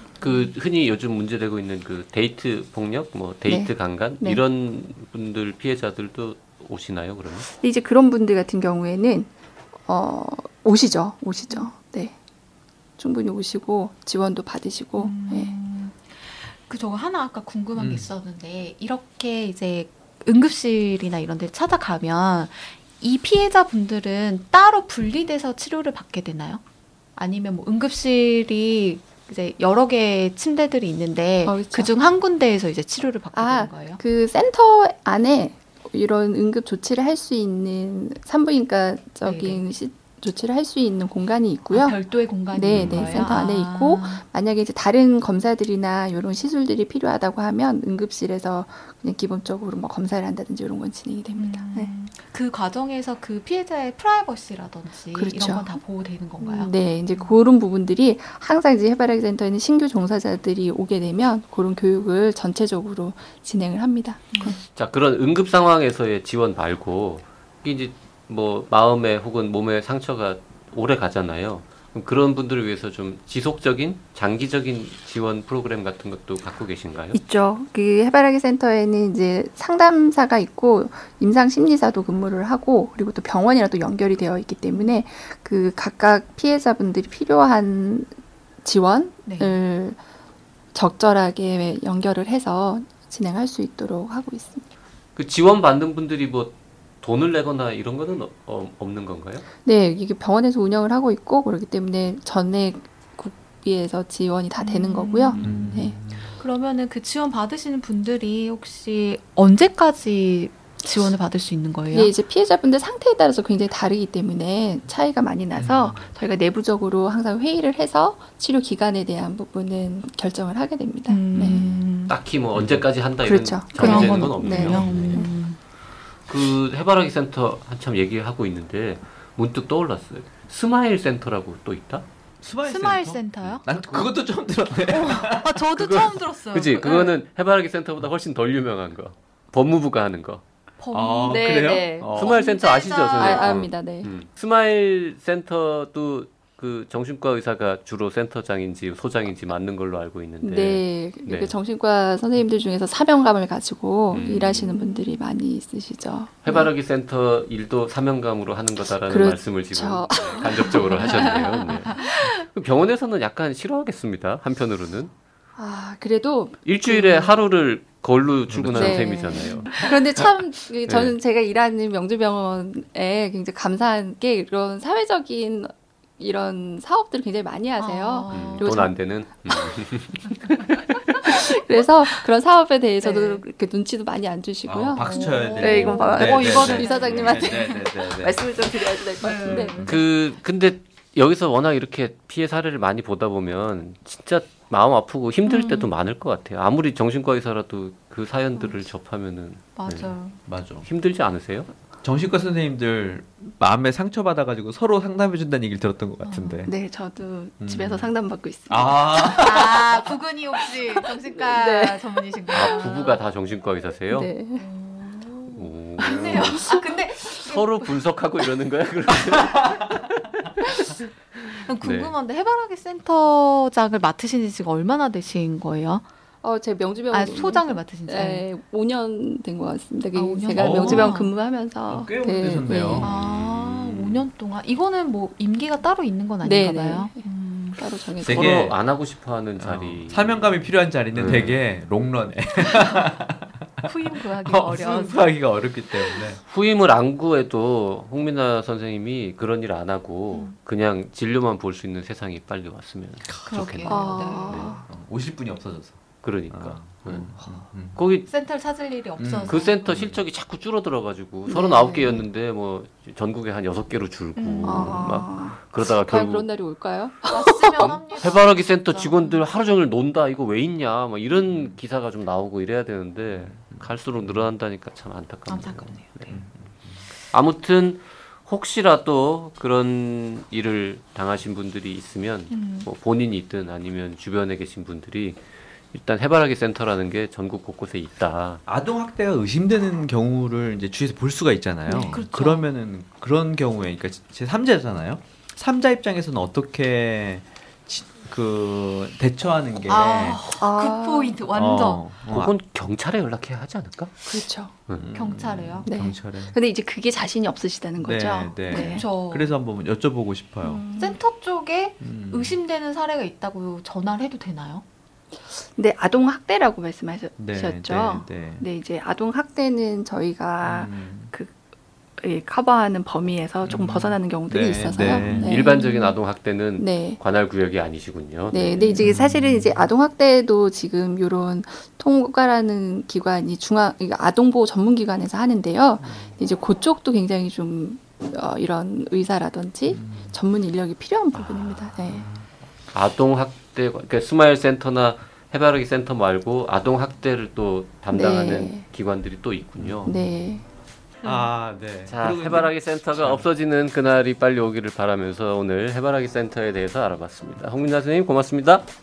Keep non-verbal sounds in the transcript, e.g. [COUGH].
그 흔히 요즘 문제되고 있는 그 데이트 폭력, 뭐 데이트 네. 강간 네. 이런 분들 피해자들도 오시나요? 그러면? 근데 이제 그런 분들 같은 경우에는 어, 오시죠, 오시죠. 네, 충분히 오시고 지원도 받으시고. 네. 음. 그 저거 하나 아까 궁금한 음. 게 있었는데 이렇게 이제 응급실이나 이런 데 찾아가면 이 피해자분들은 따로 분리돼서 치료를 받게 되나요? 아니면 뭐 응급실이 이제 여러 개의 침대들이 있는데 어, 그렇죠. 그중 한 군데에서 이제 치료를 받게 아, 되는 거예요? 그 센터 안에 이런 응급 조치를 할 수 있는 산부인과적인 시- 조치를 할 수 있는 공간이 있고요. 아, 별도의 공간이 네, 있는 네, 거예요? 센터 안에 아. 있고, 만약에 이제 다른 검사들이나 이런 시술들이 필요하다고 하면 응급실에서 그냥 기본적으로 뭐 검사를 한다든지 이런 건 진행이 됩니다. 음, 네. 그 과정에서 그 피해자의 프라이버시라든지 그렇죠. 이런 건 다 보호되는 건가요? 네, 이제 그런 부분들이 항상 이제 해바라기 센터에는 신규 종사자들이 오게 되면 그런 교육을 전체적으로 진행을 합니다. 자 그런 응급 상황에서의 지원 말고 이게 이제 뭐 마음에 혹은 몸에 상처가 오래 가잖아요. 그럼 그런 분들을 위해서 좀 지속적인 장기적인 지원 프로그램 같은 것도 갖고 계신가요? 있죠. 그 해바라기 센터에는 이제 상담사가 있고 임상 심리사도 근무를 하고 그리고 또 병원이랑 또 연결이 되어 있기 때문에 그 각각 피해자분들이 필요한 지원을 네. 적절하게 연결을 해서 진행할 수 있도록 하고 있습니다. 그 지원 받는 분들이 뭐 돈을 내거나 이런 거는 어- 어- 없는 건가요? 네, 이게 병원에서 운영을 하고 있고 그렇기 때문에 전액 국비에서 지원이 다 되는 음. 거고요. 음. 네. 그러면은 그 지원 받으시는 분들이 혹시 언제까지 지원을 받을 수 있는 거예요? 이게 이제 피해자분들 상태에 따라서 굉장히 다르기 때문에 차이가 많이 나서 저희가 내부적으로 항상 회의를 해서 치료 기간에 대한 부분은 결정을 하게 됩니다. 네. 음. 딱히 뭐 언제까지 한다 그렇죠. 이런 그런 정해지는 건 건 없네요. 없네요. 음. 그 해바라기 센터 한참 얘기하고 있는데 문득 떠올랐어요. 스마일 센터라고 또 있다? 스마일, 스마일 센터? 센터요? 난 그것도 처음 들었네. 아 저도 처음 들었어요. 네. 그지? 그거는 해바라기 센터보다 훨씬 덜 유명한 거. 법무부가 하는 거. 범... 아, 네, 그래요? 네. 어. 스마일 센터 아시죠, 범죄자. 선생님? 아, 압니다. 네. 음. 스마일 센터도 그 정신과 의사가 주로 센터장인지 소장인지 맞는 걸로 알고 있는데 네. 네. 그 정신과 선생님들 중에서 사명감을 가지고 음. 일하시는 분들이 많이 있으시죠. 해바라기 센터 일도 사명감으로 하는 거다라는 그렇죠. 말씀을 지금 간접적으로 하셨네요. 네. 그 병원에서는 약간 싫어하겠습니다. 한편으로는 아, 그래도 일주일에 하루를 걸로 출근하는 음. 네. 셈이잖아요. [LAUGHS] 그런데 참 네. 그 저는 제가 일하는 명주병원에 굉장히 감사한 게 이런 사회적인 이런 사업들을 굉장히 많이 하세요. 아. 그리고 음. 돈 안 되는. 음. 그래서 그런 사업에 대해서도 네. 이렇게 눈치도 많이 안 주시고요. 아, 박수 쳐야 돼. 네, 이건 봐. 어, 이거는 이사장님한테 네, 네, 네, 음, 네. 말씀을 좀 드려야 될 것 같은데. 네. 그 근데 여기서 워낙 이렇게 피해 사례를 많이 보다 보면 진짜 마음 아프고 힘들 때도 많을 것 같아요. 아무리 정신과 의사라도 그 사연들을 접하면은 맞아요. 맞아. 힘들지 않으세요? 정신과 선생님들 마음에 상처 받아가지고 서로 상담해 준다는 얘기를 들었던 것 같은데. 네, 저도 음. 집에서 상담받고 어. 있습니다. 아, 아 부근이 혹시 정신과 네. 전문이신가요? 아 부부가 다 정신과 의사세요? 네. 오. 네요. 아 근데 서로 분석하고 이러는 거야? 그럼? 궁금한데 해바라기 센터장을 맡으신 지 지금 얼마나 되신 거예요? 어, 제 명주병원 아 소장을 맡으신 지. 네, 5년 된 것 같습니다. 아, 5년? 제가 오. 명주병원 근무하면서 꽤 오래 되셨네요. 아 5년 동안 이거는 뭐 임기가 따로 있는 건 네, 아닌가 봐요. 네. 음. 따로 정해서 되게- 서로 안 하고 싶어하는 자리. 어, 사명감이 필요한 자리는 네. 되게 롱런에 후임 [LAUGHS] 구하기 어, 어려워서. 승부하기가 어렵기 때문에. 후임을 안 구해도 홍민아 선생님이 그런 일 안 하고 그냥 진료만 볼 수 있는 세상이 빨리 왔으면 그러게요. 좋겠네요. 아, 어, 오실 분이 없어져서. 그러니까 어, 네. 음, 음. 거기 센터를 찾을 일이 없어서. 그 센터 실적이 자꾸 줄어들어가지고 39개였는데 뭐 전국에 한 6개로 줄고 음. 막 아, 그러다가 과연 결국 그런 날이 올까요? [LAUGHS] 어? 왔으면 합니다. 해바라기 센터 직원들 하루 종일 논다 이거 왜 있냐 막 이런 기사가 좀 나오고 이래야 되는데 갈수록 늘어난다니까 참 안타깝네요. 안타깝네요. 네. 아무튼 혹시라도 그런 일을 당하신 분들이 있으면 음. 뭐 본인이 있든 아니면 주변에 계신 분들이 일단 해바라기 센터라는 게 전국 곳곳에 있다. 아동 학대가 의심되는 경우를 이제 주위에서 볼 수가 있잖아요. 네, 그렇죠. 러면은 그런 경우에 그러니까 제 3자잖아요. 3자 입장에서는 어떻게 지- 그 대처하는 게 아, 아, 그 포인트 완전 어, 어, 그건 경찰에 연락해야 하지 않을까? 그렇죠. 음, 경찰에요. 네. 경찰에. 근데 이제 그게 자신이 없으시다는 거죠. 음. 네, 네. 그렇죠. 그래서 한번 여쭤보고 싶어요. 센터 쪽에 음. 의심되는 사례가 있다고 전화를 해도 되나요? 근데 아동 학대라고 네, 말씀하셨죠. 네, 네. 네, 이제 아동 학대는 저희가 음, 예, 커버하는 범위에서 조금 음. 벗어나는 경우들이 네, 있어서요. 네. 일반적인 아동 학대는 네. 관할 구역이 아니시군요. 네, 근데 이제 사실은 이제 아동학대도 지금 이런 통과라는 기관이 중앙 이거 아동보호 전문기관에서 하는데요. 이제 그쪽도 굉장히 좀 어, 이런 의사라든지 전문 인력이 필요한 부분입니다. 네. 아동 학대 그러니까 스마일 센터나 해바라기 센터 말고 아동 학대를 또 담당하는 네. 기관들이 또 있군요. 네. 아, 네. 자, 그리고 이제- 해바라기 센터가 자. 없어지는 그날이 빨리 오기를 바라면서 오늘 해바라기 센터에 대해서 알아봤습니다. 홍민나 선생님 고맙습니다.